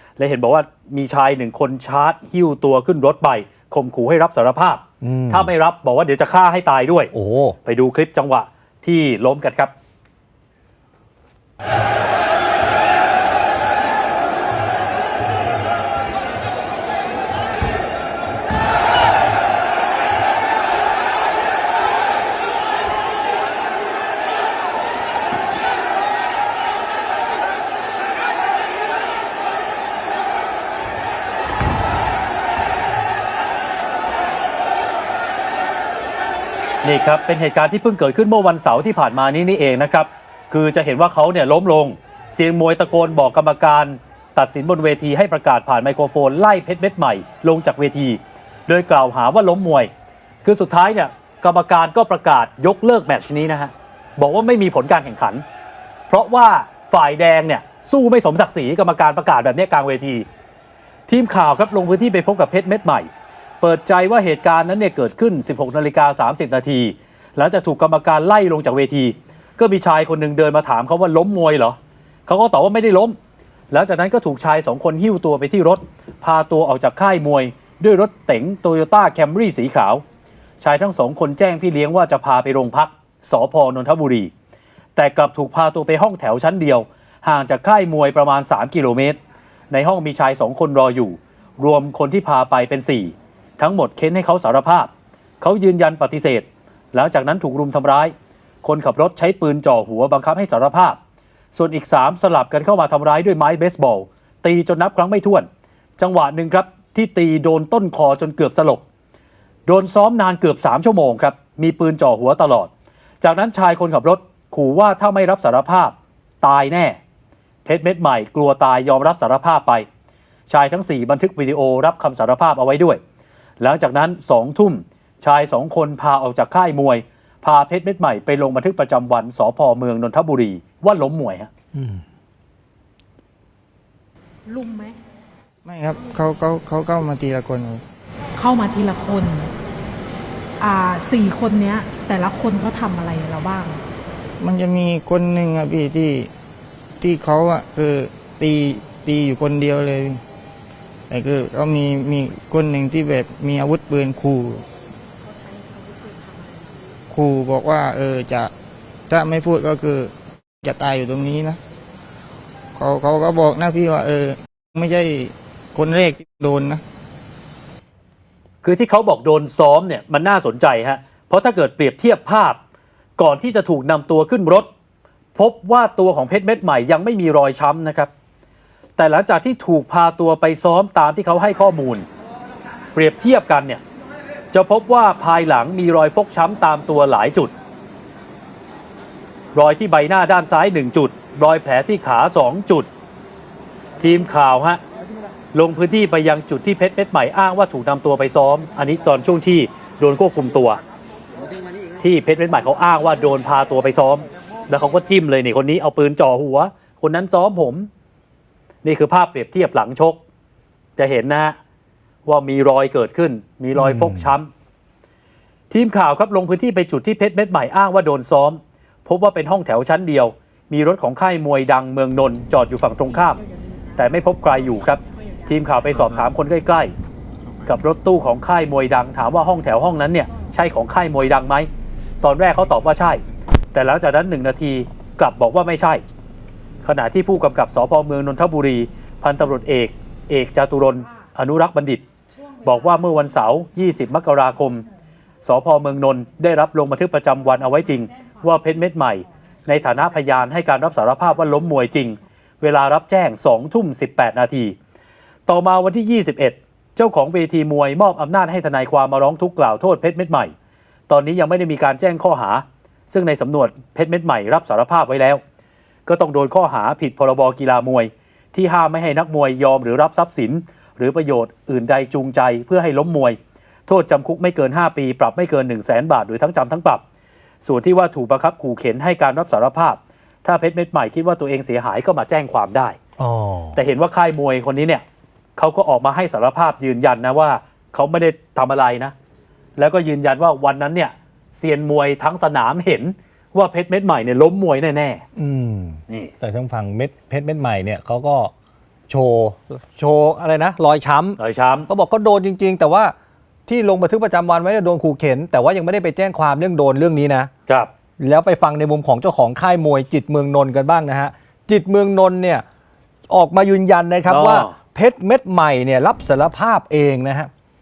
และเห็นบอกว่ามีชายหนึ่งคนชาร์จหิ้วตัวขึ้นรถไป ข่มขู่ให้รับสารภาพอืมถ้าไม่รับบอกว่าเดี๋ยวจะฆ่าให้ตายด้วย โอ้โห ไปดูคลิปจังหวะที่ล้มกันครับ นี่ครับเป็นเหตุการณ์ที่เพิ่งเกิดขึ้นเมื่อวันเสาร์ที่ผ่านมานี้นี่เองนะครับคือจะเห็นว่าเขาเนี่ยล้มลง เสียงมวยตะโกนบอกกรรมการ ตัดสินบนเวทีให้ประกาศผ่านไมโครโฟนไล่เพชรเม็ดใหม่ลงจากเวที โดยกล่าวหาว่าล้มมวย คือสุดท้ายเนี่ยกรรมการก็ประกาศยกเลิกแมตช์นี้นะฮะบอกว่าไม่มีผลการแข่งขัน เพราะว่าฝ่ายแดงเนี่ยสู้ไม่สมศักดิ์ศรีกรรมการประกาศแบบนี้กลางเวที ทีมข่าวครับลงพื้นที่ไปพบกับเพชรเม็ดใหม่ เปิดใจว่าเหตุการณ์นั้นเนี่ยเกิดขึ้น 16นาฬิกา30 นาทีหลังจากถูกกรรมการไล่ลงจากเวที ก็มีชายคนหนึ่งเดินมาถามเขาว่าล้มมวยเหรอเขาก็ตอบว่าไม่ได้ล้มหลังจากนั้นก็ถูกชายสองคนหิ้วตัวไปที่รถ พาตัวออกจากค่ายมวย ด้วยรถเก๋งโตโยต้าแคมรี่สีขาว ชายทั้งสองคนแจ้งพี่เลี้ยงว่าจะพาไปโรงพักสพนนทบุรี แต่กลับถูกพาตัวไปห้องแถวชั้นเดียว ห่างจากค่ายมวยประมาณ 3 กิโลเมตร ในห้องมีชายสองคนรออยู่ รวมคนที่พาไปเป็น4 ทั้งหมดเค้นให้เขาสารภาพ เขายืนยันปฏิเสธ หลังจากนั้นถูกรุมทำร้าย คนขับรถใช้ปืนจ่อหัวบังคับให้สารภาพ ส่วนอีก 3 สลับกันเข้ามาทำร้ายด้วยไม้เบสบอล ตีจนนับครั้งไม่ถ้วน จังหวะหนึ่งครับที่ตีโดนต้นคอจนเกือบสลบ โดนซ้อมนานเกือบ 3 ชั่วโมงครับ มีปืนจ่อหัวตลอด จากนั้นชายคนขับรถขู่ว่าถ้าไม่รับสารภาพ ตายแน่ เพชรเม็ดใหม่กลัวตายยอมรับสารภาพไป ชายทั้ง 4 บันทึกวิดีโอรับคำสารภาพเอาไว้ด้วย หลังจากนั้นสองทุ่มชายสองคนพาออกจากค่ายมวย พาเพชรเม็ดใหม่ไปลงบันทึกประจำวันสพเมืองนนทบุรีว่าล้มมวยฮะลุมไหมไม่ครับเขาเขาเขาเข้ามาทีละคนครับเข้ามาทีละคน อ่าสี่คนเนี้ย แต่ละคนเขาทำอะไรเราบ้าง มันจะมีคนหนึ่งอะพี่ที่ที่เขาอะคือตีตีอยู่คนเดียวเลย แต่คือเขามีมีคนหนึ่งที่แบบมีอาวุธปืนขู่ขู่บอกว่า เออจะถ้าไม่พูดก็คือจะตายอยู่ตรงนี้นะเขาเขาก็บอกนะพี่ว่า เออ ไม่ใช่คนแรกที่โดนนะคือที่เขาบอกโดนซ้อมเนี่ยมันน่าสนใจฮะ เพราะถ้าเกิดเปรียบเทียบภาพ ก่อนที่จะถูกนำตัวขึ้นรถ พบว่าตัวของเพชรเม็ดใหม่ยังไม่มีรอยช้ำนะครับ แต่หลังจากที่ถูกพาตัวไปซ้อมตามที่เขาให้ข้อมูล เปรียบเทียบกันเนี่ยจะพบว่าภายหลังมีรอยฟกช้ำตามตัวหลายจุด รอยที่ใบหน้าด้านซ้าย 1 จุด รอยแผลที่ขา 2 จุด ทีมข่าวฮะลงพื้นที่ไปยังจุดที่เพชรเม็ดใหม่อ้างว่าถูกนำตัวไปซ้อม อันนี้ตอนช่วงที่โดนควบคุมตัว ที่เพชรเม็ดใหม่เขาอ้างว่าโดนพาตัวไปซ้อม แล้วเขาก็จิ้มเลยนี่คนนี้เอาปืนจ่อหัว คนนั้นซ้อมผม นี่คือภาพเปรียบเทียบหลังชก จะเห็นนะฮะว่ามีรอยเกิดขึ้น มีรอยฟกช้ำทีมข่าวครับลงพื้นที่ไปจุดที่เพชรเม็ดใหม่อ้างว่าโดนซ้อม พบว่าเป็นห้องแถวชั้นเดียว มีรถของค่ายมวยดังเมืองนนท์จอดอยู่ฝั่งตรงข้าม แต่ไม่พบใครอยู่ครับ ทีมข่าวไปสอบถามคนใกล้ๆ กับรถตู้ของค่ายมวยดัง ถามว่าห้องแถวห้องนั้นเนี่ยใช่ของค่ายมวยดังไหมตอนแรกเขาตอบว่าใช่ แต่หลังจากนั้นหนึ่งนาทีกลับบอกว่าไม่ใช่ ขณะที่ผู้กำกับสพเมืองนนทบุรี พันตำรวจเอก เอกจาตุรนอนุรักษ์บัณฑิต บอกว่าเมื่อวันเสาร์ 20 มกราคม สพเมืองนนท์ได้รับลงบันทึกประจำวันเอาไว้จริง ว่าเพชรเม็ดใหม่ ในฐานะพยานให้การรับสารภาพว่าล้มมวยจริง เวลารับแจ้ง2ทุ่ม 18 นาที ต่อมาวันที่ 21 เจ้าของเวทีมวยมอบอำนาจให้ทนายความมาร้องทุกข์กล่าวโทษเพชรเม็ดใหม่ ตอนนี้ยังไม่ได้มีการแจ้งข้อหา ซึ่งในสำนวนเพชรเม็ดใหม่รับสารภาพไว้แล้ว ก็ต้องโดนข้อหาผิดพรบกีฬามวย ที่ห้ามไม่ให้นักมวยยอมหรือรับทรัพย์สิน หรือประโยชน์อื่นใดจูงใจเพื่อให้ล้มมวย โทษจำคุกไม่เกิน 5 ปี ปรับไม่เกิน 1 0 0 0 0แบาทหรือทั้งจำทั้งปรับ ส่วนที่ว่าถูกบังคับขู่เข็นให้การรับสารภาพ ถ้าเพชรเม็ดใหม่คิดว่าตัวเองเสียหายก็มาแจ้งความได้ อ๋อ แต่เห็นว่าค่ายมวยคนนี้เนี่ยเขาก็ออกมาให้สารภาพยืนยันนะว่าเขาไม่ได้ทำอะไรนะ แล้วก็ยืนยันว่าวันนั้นเนี่ยเซียนมวยทั้งสนามเห็น ว่าเพชรเม็ดใหม่เนี่ยล้มมวยแน่อืม ๆนี่ แต่ทางฝั่งเม็ดเพชรเม็ดใหม่เนี่ยเขาก็โชว์โชว์อะไรนะ รอยช้ำรอยช้เขาบอกก็โดนจริง ๆ แต่ว่าที่ลงบันทึกประจำวันไว้เนี่ยโดนขู่เข็น แต่ว่ายังไม่ได้ไปแจ้งความเรื่องโดนเรื่องนี้นะำครับ แล้วไปฟังในมุมของเจ้าของค่ายมวยจิตเมืองนนท์กันบ้างนะฮะ จิตเมืองนนท์เนี่ยออกมายืนยันนะครับอ๋อ ว่าเพชรเม็ดใหม่เนี่ยรับสารภาพเองนะฮะ